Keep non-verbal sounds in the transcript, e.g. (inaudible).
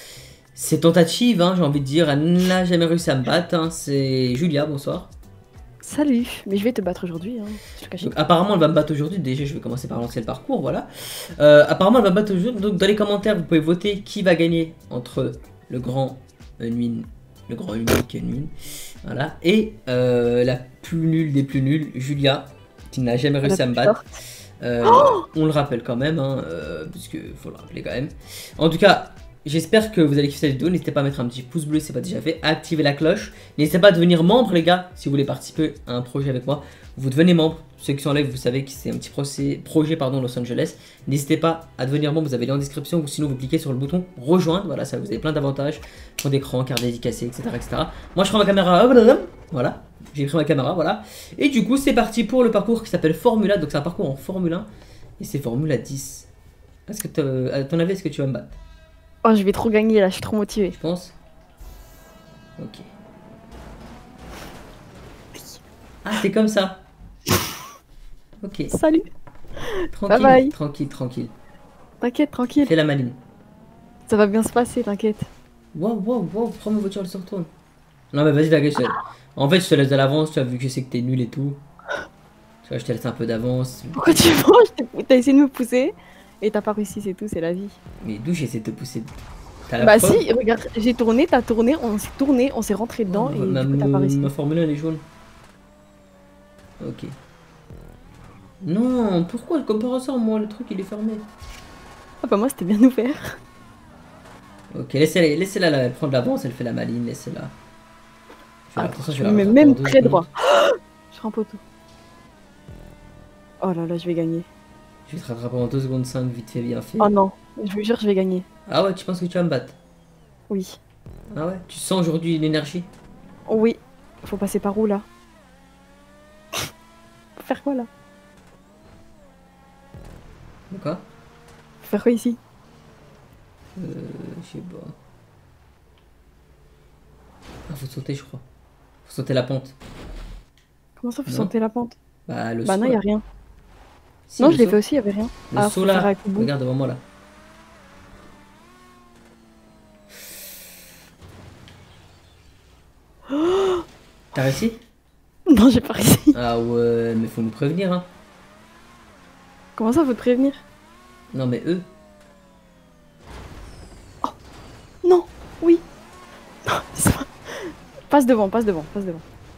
ses tentatives hein, j'ai envie de dire. Elle n'a jamais réussi à me battre hein. c'est Julia bonsoir Salut, mais je vais te battre aujourd'hui. Hein. apparemment, elle va me battre aujourd'hui. Déjà, je vais commencer par lancer le parcours. Voilà. Euh, apparemment, elle va me battre aujourd'hui. Donc, dans les commentaires, vous pouvez voter qui va gagner entre le grand Unwin, le grand unique Unwin, voilà, et euh, la plus nulle des plus nulles, Julia, qui n'a jamais réussi à me battre. Euh, oh on le rappelle quand même, hein, puisque faut le rappeler quand même. En tout cas, J'espère que vous allez kiffer cette vidéo. N'hésitez pas à mettre un petit pouce bleu si ce n'est pas déjà fait. activer la cloche. N'hésitez pas à devenir membre, les gars, si vous voulez participer à un projet avec moi. Vous devenez membre. Ceux qui sont en live, vous savez que c'est un petit projet pardon, Los Angeles. N'hésitez pas à devenir membre. Vous avez les en description. Ou sinon, vous cliquez sur le bouton rejoindre. Voilà, ça vous avez plein d'avantages. Fond d'écran, carte dédicacée, etc., etc. Moi, je prends ma caméra. Voilà. J'ai pris ma caméra. Voilà. Et du coup, c'est parti pour le parcours qui s'appelle Formula. Donc, c'est un parcours en Formule 1. Et c'est Formula 10. Est-ce que, à ton avis, est-ce que tu vas me battre? Oh, je vais trop gagner là, je suis trop motivé. Je pense Ok. Ah, c'est comme ça. Ok. Salut. Tranquille, bye bye. tranquille, tranquille. T'inquiète, tranquille. Fais la maline. Ça va bien se passer, t'inquiète. Wow, wow, wow, prends ma voiture, elle se retourne. Non, mais vas-y, t'inquiète. En fait, je te laisse à l'avance, tu as vu que je sais que t'es nul et tout. Tu vois, je te laisse un peu d'avance. Pourquoi tu (laughs) manges T'as essayé de me pousser? Et t'as pas réussi, c'est tout, c'est la vie. Mais d'où j'ai essayé de te pousser? Bah si, regarde, j'ai tourné, t'as tourné, on s'est tourné, on s'est rentré dedans oh, et ma, t'as pas réussi. Ma Formule 1 elle est jaune. Ok. Non, pourquoi le comparateur, moi, le truc il est fermé? Ah bah moi c'était bien ouvert. Ok, laissez-la laissez -la, prendre l'avance, elle fait la maline, laissez-la. Ah, je me mets même très droit. (gasps) je un poteau. Oh là là, je vais gagner. Je vais te rattraper en 2 secondes 5, vite fait, bien fait. Oh non, je vous jure, je vais gagner. Ah ouais, tu penses que tu vas me battre? Oui. Ah ouais Tu sens aujourd'hui l'énergie Oui. Faut passer par où là? Faut faire quoi là? Quoi? Faut faire quoi ici? Euh. Je sais pas. Ah, faut sauter, je crois. Faut sauter la pente. Comment ça, faut sauter la pente? Bah, le Bah, non, y a rien non, je l'ai fait aussi, il avait rien. Le ah, saut là, regarde devant moi là. (gasps) T'as réussi? Non, j'ai pas réussi. Ah ouais, mais faut nous prévenir hein. Comment ça, faut te prévenir? Non, mais eux. Oh Non Oui (laughs) Passe devant, passe devant, passe devant.